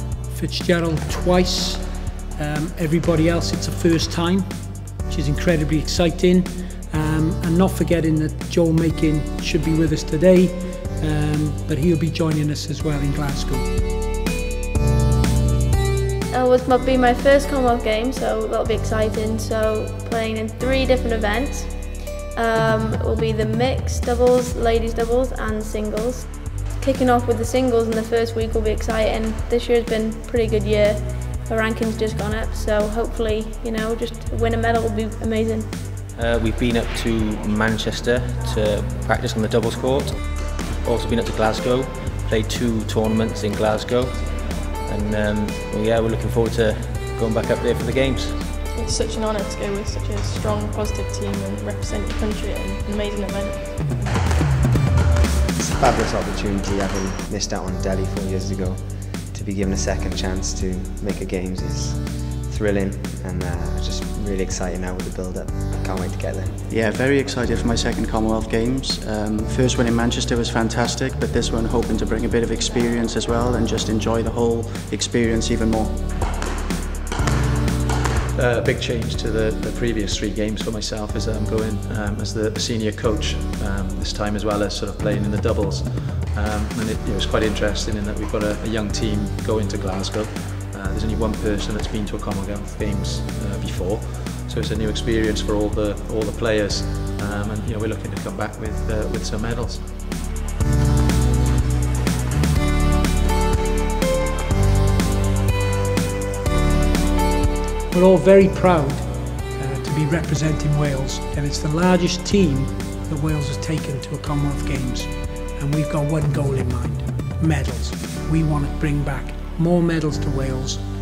Fitzgerald twice. Um, everybody else, it's a first time, which is incredibly exciting. Um, and not forgetting that Joel Makin should be with us today, um, but he'll be joining us as well in Glasgow. It will be my first Commonwealth game, so that'll be exciting. So playing in three different events. Um, will be the mixed doubles, ladies doubles and singles. Kicking off with the singles in the first week will be exciting. This year's been a pretty good year. The ranking's just gone up, so hopefully, you know, just win a medal will be amazing. Uh, we've been up to Manchester to practice on the doubles court. Also been up to Glasgow, played two tournaments in Glasgow and um, well, yeah, we're looking forward to going back up there for the games. It's such an honour to go with such a strong, positive team and represent your country at an amazing event. It's a fabulous opportunity, having missed out on Delhi four years ago. To be given a second chance to make a games is thrilling and uh, just really exciting now with the build-up. Can't wait to get there. Yeah, very excited for my second Commonwealth Games. Um, first one in Manchester was fantastic, but this one hoping to bring a bit of experience as well and just enjoy the whole experience even more. Uh, a big change to the, the previous three games for myself is that I'm going um, as the senior coach um, this time as well as sort of playing in the doubles. Um, and it, it was quite interesting in that we've got a, a young team going to Glasgow uh, there's only one person that's been to a Commonwealth Games uh, before, so it's a new experience for all the all the players, um, and you know we're looking to come back with uh, with some medals. We're all very proud uh, to be representing Wales, and it's the largest team that Wales has taken to a Commonwealth Games, and we've got one goal in mind: medals. We want to bring back more medals to Wales